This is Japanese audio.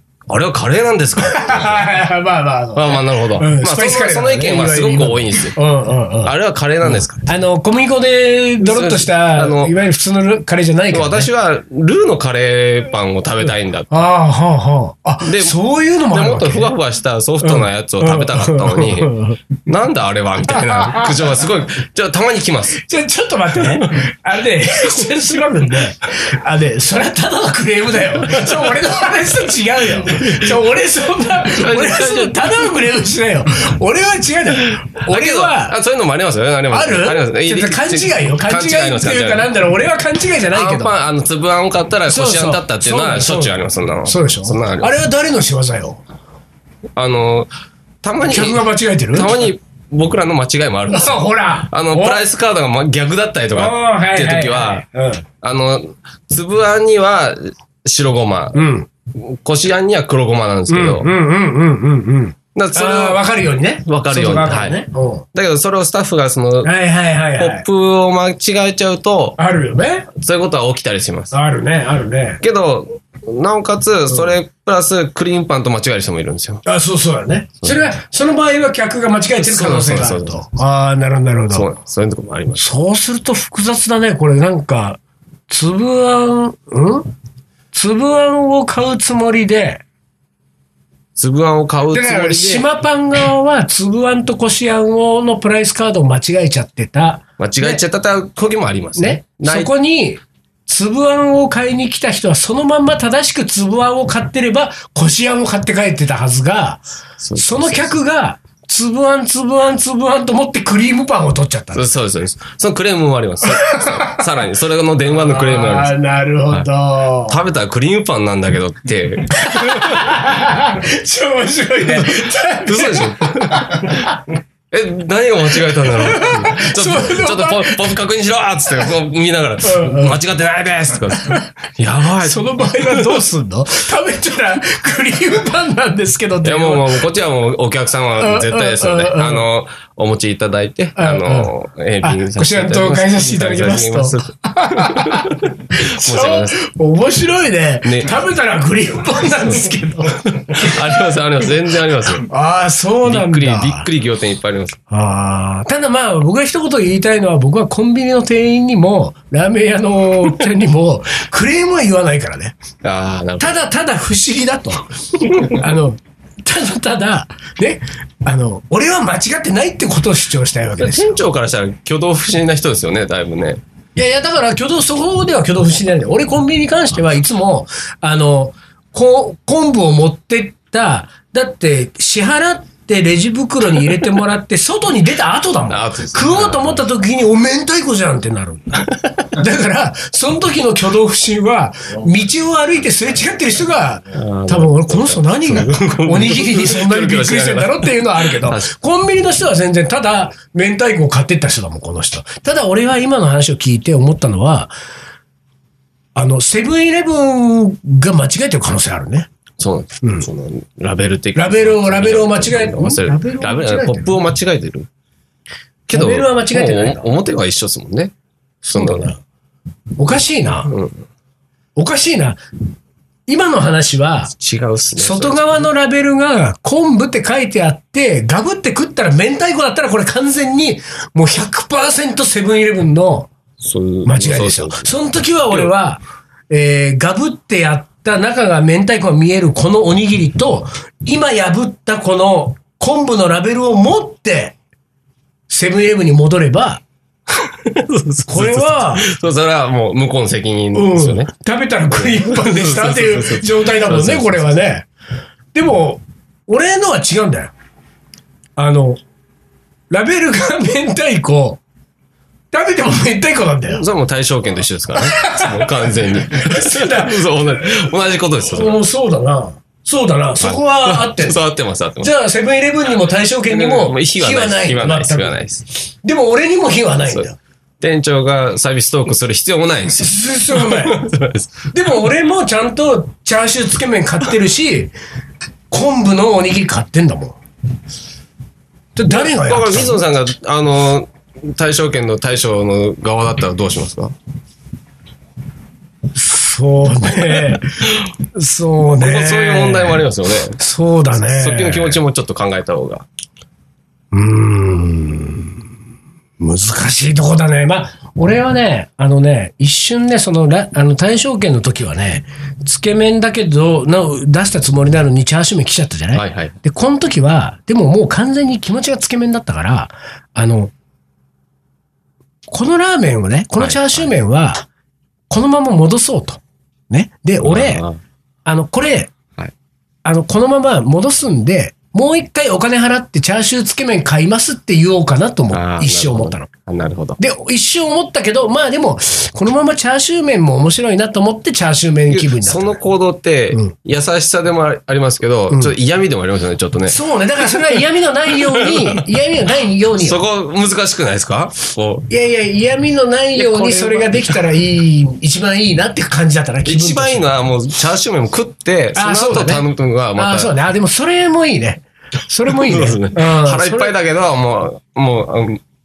あれはカレーなんですか まあまあまあまあ、なるほうど。んまスあ、そパのイスカレーそだかのら意ね見はすごく多いんですよ。うんうんうん。あれはカレーなんですかあの、小麦粉でドロッとした、そうあのいわゆる普通のカレーじゃないけど、ね。私は、ルーのカレーパンを食べたいんだ。で、ああ、はあはあ。あ、でそういうのもあるもっわとけふわふわしたソフトなやつを食べたかったのうんうんに、なんだあれはみたいな 苦情がすごい、じゃあたまに来ます。ちょ、ちょっと待ってね。あれね、先生があるんで、あれね、それはただのクレームだよ。そう、俺の話と違うよ。そう、俺そんな、俺はそのただのクレームしないよ。俺は違うだよ。だ け俺どは、あそういうのもありますよね。ありまあするありますちょっと勘違いよ。勘違いっていうか、なんだだろう、俺は勘違いじゃないあけんど。パン、あの、粒あんを買ったらこしあんだったっていうのはしそうそうょっちゅうあります、そんなの。そうでしょそんなのあありまれすは誰の仕業よ。あの、たまに、客が間違えてるたまに僕らの間違いもあるんですあよほら。あの、プライスカードがま逆だったりとかっていう時は、おー、はいはいはいあの、粒あんには白ごま、うん。うん。こしあんには黒ごまなんですけど、うんうんうんうんうん。だからそれああ、をわかるようにね。わかるよう外に側からね。うんだけどそれをスタッフがそはの、いはいはいコはッい。プを間違えちゃうと、あるよね。そういうことは起きたりします。あるね、あるね。けど、なおかつ、それプラスクリーンパンと間違える人もいるんですよ。あ、そうそうだね。それは、その場合は客が間違えてる可能性があそうるそうと。ああ、なるほど、なるほそど。う、そういうとこもあります。そうすると複雑だね、これなんか、粒あん、ん粒あんを買うつもりで、粒あんを買うつだもかりでら、島パン側は、粒あんとこしあんをのプライスカードを間違えちゃってた。間違えちゃった時もありますねね。。なそいこに、粒あんを買いに来た人は、そのまんま正しく粒あんを買ってれば、こしあんを買って帰ってたはずが、そうその客が、粒あん、粒あん、粒あんと思ってクリームパンを取っちゃったんそだ。うそうそうです。そのクレームもあります。そうそうさら に、それの電話のクレームもありまあす。ー、なるほど。食べたらクリームパンなんだけどって、 超面白いね。嘘でしょ え、何を間違えたんだろうってちょっと、ちょっとポポップ確認しろっつって、こう見ながら、うんうん間違ってないですとか、やば い。その場合はどうすんの食べたらクリームパンなんですけどっいてや、もう、もう、こっちはもう、お客様は絶対ですので、うんうんうんうんあの、お持ちいただいて、あの、えあこちらのと返させていただきますと申し訳ないです。面白いねね食べたらグリーンパンなんですけど。あります、あります。全然ありますよ。ああ、そうびなっんだ。くり、びっくり仰天いっぱいあります。ああ。ただまあ、僕が一言言いたいのは、僕はコンビニの店員にも、ラーメン屋のおっちゃんにも、クレームは言わないからね。ああ、なるほただただ不思議だと。あの、ただただ、ね、あの、俺は間違ってないってことを主張したいわけど。ですよ。店長からしたら挙動不審な人ですよね、だいぶね。いやいや、だから、挙動、そこでは挙動不審なんだよ。俺、コンビニに関してはいつも、あの、こ昆布を持ってった、だって、支払っって、レジ袋に入れてもら って、外に出た後だもん。後ですね食おうと思った時に、お明太子じゃんってな る。だから、その時の挙動不審は、道を歩いてすれ違ってる人が、多分俺、この人何が、おにぎりにそんなにびっくりしてんだろっていうのはあるけど、コンビニの人は全然、ただ、明太子を買ってった人だもん、この人。ただ、俺は今の話を聞いて思ったのは、あの、セブンイレブンが間違えてる可能性あるね。そうなんです。そのラベル的ラベルをラベルを間違えて忘れラベルる。をラベ間違えてるル、ポップを間違えてる。けど、ラベルは間違えてないのもう表は一緒ですもんね。そうだな。おかしいな。おかしいな。今の話は、違うっすね。外側のラベルが昆布って書いてあって、ガブって食ったら明太子だったらこれ完全にもう100%セブンイレブンのそういう間違いですよ。そうその時は俺は、えー、ガブってやった中が明太子が見えるこのおにぎりと、今破ったこの昆布のラベルを持って、セブンイレブンに戻れば、 これは、そう、それはもう向こうの責任うん、ですよね食。べたら食い一般でしたってそうそいうそうう状態だもんそうそうね、そこうれはね。でも、俺のは違うんだよ。あの、ラベルが明太子、食べても明太子なんだよ。それはもう対象権と一緒ですからね。 もう完全に。そうだ同じ同じことですよ。うんそうだな。そうだな。そこは合ってる。そう合ってます、合ってますじ。ゃあ、セブンイレブンにも対象権にも、火はない。火火ははな。ないい。全火くはないです。でも俺にも火はないんだよ。店長がサービストークする必要もないんですよ。そうそうない。そうです。でも俺もちゃんとチャーシューつけ麺買ってるし、昆布のおにぎり買ってんだもん。で誰がだかやっら、てた水の野さんが、あの、対象権の対象の側だったらどうしますかそうね。そうまね。あそういう問題もありますよね。そうだね。そっちの気持ちもちょっと考えた方が。うーん。難しいとこだね。まあ、俺はね、あのね、一瞬ね、そのら、あの、対象権の時はね、つけ麺だけど、なお出したつもりなのにチャーシュー麺来ちゃったじゃない、はいはいで、この時は、でももう完全に気持ちがつけ麺だったから、あの、このラーメンをね、このチャーシュー麺は、このまま戻そうと。ね。で、俺、ああの、これ、はいあの、このまま戻すんで、もう一回お金払ってチャーシューつけ麺買いますって言おうかなと思あう。一生思ったの。。あなるほど。で、一生思ったけど、まあでも、このままチャーシュー麺も面白いなと思ってチャーシュー麺気分になったそ。の行動ってうん、優しさでもありますけど、ちょっと嫌味でもありますよね、ちょっとね。そうね。だからそれは嫌味のないよう に、嫌味のないように。そこ難しくないですかこういやいや、嫌味のないようにそれができたらいい、一番いいなっていう感じだったな、気分として一番いいのはもうチャーシュー麺も食って、そあのそう後だ頼ねむのがあまあ、た。そそううね。あ、でもそれもいいね。それもい いね。ですうねん腹いっぱいそれだけど、もう、もうあの、